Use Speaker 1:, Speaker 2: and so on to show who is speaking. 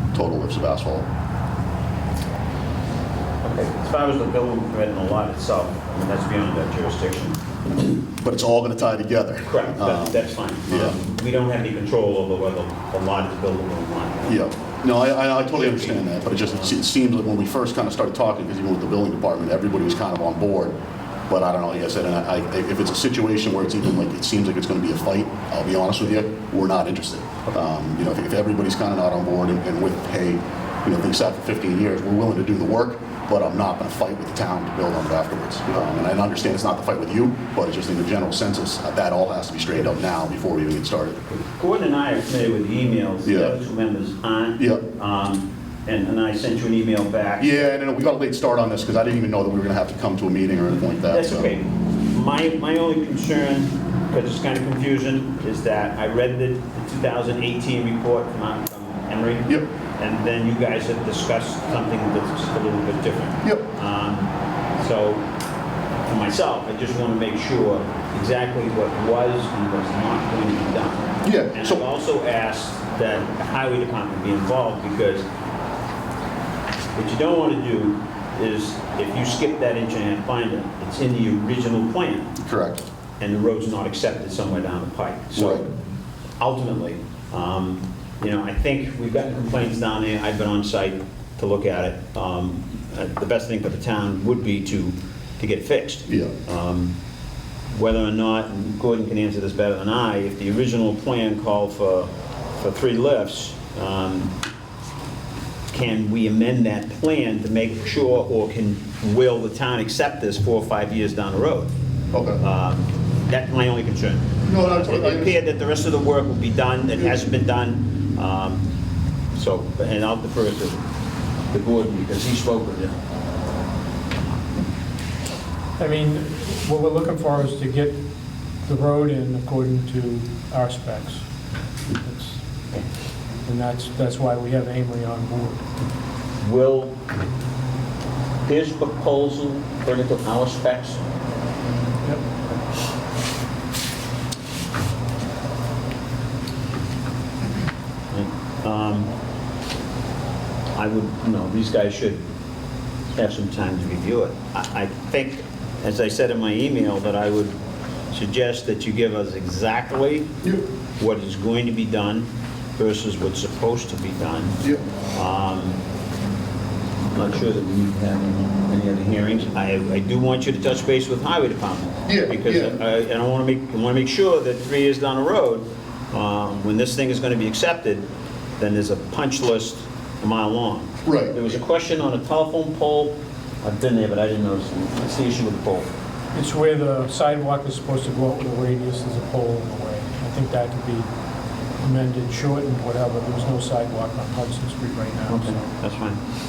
Speaker 1: total lifts of asphalt.
Speaker 2: As far as the building permit and the lot itself, I mean, that's beyond that jurisdiction.
Speaker 1: But it's all going to tie together.
Speaker 2: Correct,
Speaker 1: Um,
Speaker 2: that- that's fine.
Speaker 1: yeah.
Speaker 2: Um, We don't have any control over whether the lot is buildable or not.
Speaker 1: Yeah, no, I- I, I totally understand that, but it just, it seems like when we first kind of started talking, because even with the building department, everybody was kind of on board. But I don't know, like I said, and I, I- if it's a situation where it's even like, it seems like it's going to be a fight, I'll be honest with you, we're not interested. Um, You know, if- if everybody's kind of not on board and- and with, hey, you know, things sat for 15 years, we're willing to do the work, but I'm not going to fight with the town to build on it afterwards. Um, And I understand it's not the fight with you, but it's just in the general census, uh, that all has to be straightened up now before we even get started.
Speaker 2: Gordon and I are familiar with the emails, the
Speaker 1: Yeah.
Speaker 2: other two members aren't.
Speaker 1: Yeah.
Speaker 2: Um, And and I sent you an email back.
Speaker 1: Yeah, no, no, we got a late start on this because I didn't even know that we were going to have to come to a meeting or anything like that.
Speaker 2: That's
Speaker 1: so-
Speaker 2: okay. My, my only concern, because it's kind of confusion, is that I read the the 2018 report from um, Emery.
Speaker 1: Yep.
Speaker 2: And then you guys had discussed something that's a little bit different.
Speaker 1: Yep.
Speaker 2: Um, So, for myself, I just want to make sure exactly what was and was not going to be done.
Speaker 1: Yeah,
Speaker 2: And
Speaker 1: so-
Speaker 2: I've also asked that the highway department be involved, because what you don't want to do is, if you skip that inch and a half binder, it's in the original plan,
Speaker 1: Correct.
Speaker 2: and the road's not accepted somewhere down the pike.
Speaker 1: Right.
Speaker 2: So ultimately, um, you know, I think we've gotten complaints down there, I've been on site to look at it. Um, uh, The best thing for the town would be to, to get it fixed.
Speaker 1: Yeah.
Speaker 2: Um, Whether or not, and Gordon can answer this better than I, if the original plan called for, for three lifts, um, can we amend that plan to make sure, or can, will the town accept this four or five years down the road?
Speaker 1: Okay.
Speaker 2: Um, That's my only concern.
Speaker 1: No, no, it's-
Speaker 2: It appeared that the rest of the work will be done, that hasn't been done, um, so, and I'll defer to the board because he spoke with him.
Speaker 3: I mean, what we're looking for is to get the road in according to our specs. It's- And that's, that's why we have Amory on board.
Speaker 2: Will his proposal bring it to our specs?
Speaker 3: Yep.
Speaker 2: Um, I would, you know, these guys should have some time to review it. I I think, as I said in my email, that I would suggest that you give us exactly
Speaker 1: Yep.
Speaker 2: what is going to be done versus what's supposed to be done.
Speaker 1: Yep.
Speaker 2: I'm not sure that we need to have any- any other hearings. I, I do want you to touch base with Highway Department.
Speaker 1: Yeah,
Speaker 2: Because
Speaker 1: yeah.
Speaker 2: I, and I want to make, I want to make sure that three years down the road, um, when this thing is going to be accepted, then there's a punch list a mile long.
Speaker 1: Right.
Speaker 2: There was a question on a telephone pole. I've been there, but I didn't notice. it. What's the issue with the pole?
Speaker 3: It's where the sidewalk is supposed to go out with a radius, there's a pole in the way. I think that could be amended, shortened, whatever. There's no sidewalk on Hudson Street right now,
Speaker 2: Okay,
Speaker 3: so.
Speaker 2: that's fine.